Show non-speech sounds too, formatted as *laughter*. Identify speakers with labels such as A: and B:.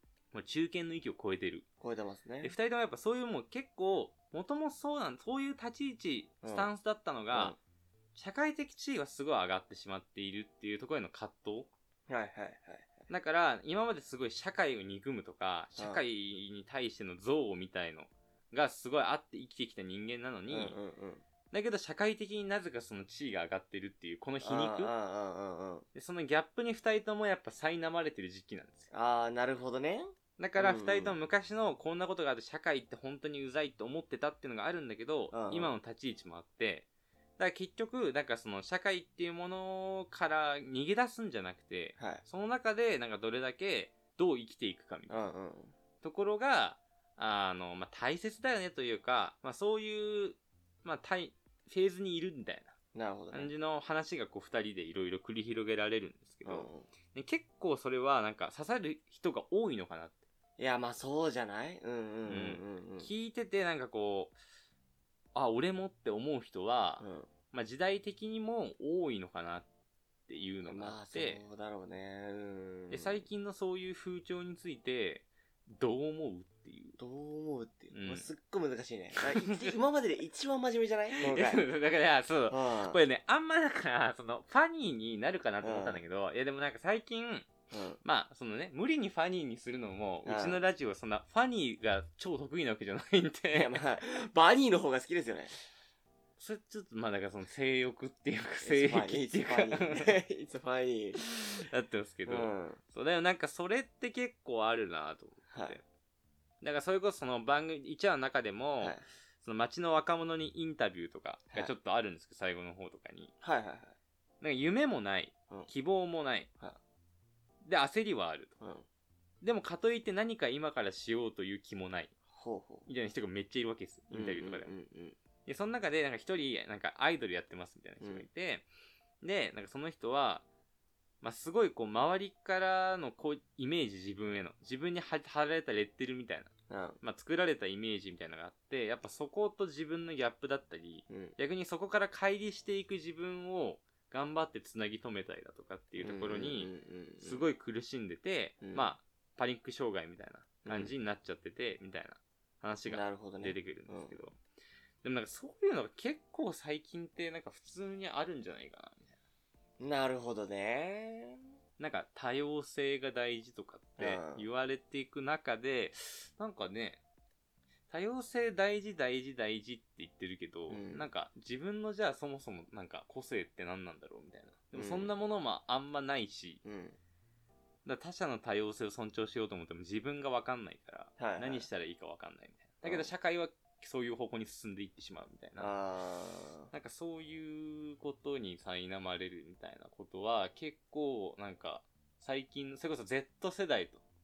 A: もう中堅の域を超えてる。
B: 超えてますね
A: で、二。人ともやっぱそういうもう結構、もともそうなん、そういう立ち位置、スタンスだったのが、社会的地位はすごい上がってしまっているっていうところへの葛藤。
B: うん、はいはいはい。
A: だから、今まですごい社会を憎むとか、社会に対しての憎悪みたいのがすごいあって生きてきた人間なのに、
B: うんうんうん。
A: だけど社会的になぜかその地位が上がってるっていう、この皮
B: あー
A: 肉
B: あーあーあーあー
A: で、そのギャップに二人ともやっぱ苛まれてる時期なんですよ。
B: あーなるほどね。
A: だから
B: うん
A: 二人とも昔のこんなことがあって社会って本当にうざいって思ってたっていうのがあるんだけど
B: うんう、ん
A: 今の立ち位置もあって、だから結局、なんかその社会っていうものから逃げ出すんじゃなくて、
B: はい。
A: その中でなんかどれだけどう生きていくかみた
B: う
A: いなん
B: うん。
A: ところが、あの、まあ、大切だよねというか、まあ、そういう、まあ、たいフェーズにいるみたい
B: なるほど
A: な
B: ね。
A: 感じの話がこう二人でいろいろ繰り広げられるんですけ
B: うんうん
A: ど、で結構それはなんか刺さる人が多いのかなって。
B: いや、まあそうじゃないうんうんうんうんうん。
A: 聞いててなんかこう、あ、俺もって思う人は
B: う、ん
A: まあ、時代的にも多いのかなっていうのが
B: ま
A: あ
B: あ
A: って、
B: そうだろうね。うん。
A: で最近のそういう風潮についてどう思うっていう。
B: どう思うっていう。
A: うん
B: もうすっごい難しいね。 *laughs* あ一今までで一番真面目じゃない
A: *laughs*
B: 今
A: だ
B: 回。うん
A: からそうこ
B: う
A: れねあんまだからそのファニーになるかなと思ったんだけど、いやでもなんか最近
B: ん。
A: まあそのね無理にファニーにするのも、
B: うん
A: うちのラジオそんなファニーが超得意なわけじゃないん
B: い
A: で、
B: やまあ、バニーの方が好きですよね。
A: それちょっとまあだからその性欲っていうか性
B: ファ
A: 癖
B: ニ
A: っていうか
B: ー。It's funny.
A: *laughs* なってますけ
B: It's funny. う
A: ど、
B: ん。
A: そうだよなんかそれって結構あるなと思って
B: はい。
A: だからそれこそその番組1話の中でも、
B: はい
A: その街の若者にインタビューとかが
B: はい
A: ちょっとあるんですけど、最後の方とかに。
B: はいはいはい。
A: なんか夢もない
B: うん、
A: 希望もない、
B: は
A: で、焦りはあると。
B: うん。
A: でも、かといって何か今からしようという気もない、
B: ほうほ
A: みたいな人がめっちゃいるわけですよ、
B: う。
A: インタビューとかで。
B: うんうんうん
A: で、その中で、なんか一人、なんかアイドルやってますみたいな人がいて、で、なんかその人は、まあ、すごいこう、周りからのこう、イメージ自分への、自分に貼貼られたレッテルみたいな、
B: うん。
A: まあ、作られたイメージみたいなのがあって、やっぱそこと自分のギャップだったり、
B: うん。うん。
A: 逆にそこから乖離していく自分を頑張ってつなぎ止めたりだとかっていうところに、す
B: い。
A: ごい苦しんでて、
B: うん
A: まあ、パニック障害みたいな感じになっちゃってて、みたいな話が
B: なるほどね。
A: 出てくるんですけど。でもなんかそういうのが結構最近ってなんか普通にあるんじゃないかな、みたい
B: なるほどね。
A: な。なんか多様性が大事とかって
B: うん
A: 言われていく中で、なんかね、多様性大事大事大事って言ってるけど、
B: うん
A: なんか自分のじゃあそもそもなんか個性って何なんだろうみたいな。でも
B: うん
A: そんなものもあんまないし、
B: うん。
A: だから他者の多様性を尊重しようと思っても自分がわかんないから、
B: はいはい
A: 何したらいいかわかんないみたいな。だ
B: うん
A: けど社会はそういう方向に進んでいってしまうみたいな。
B: ああ。
A: なんかそういうことに苛まれるみたいなことは結構なんか最近、それこそ Z 世代と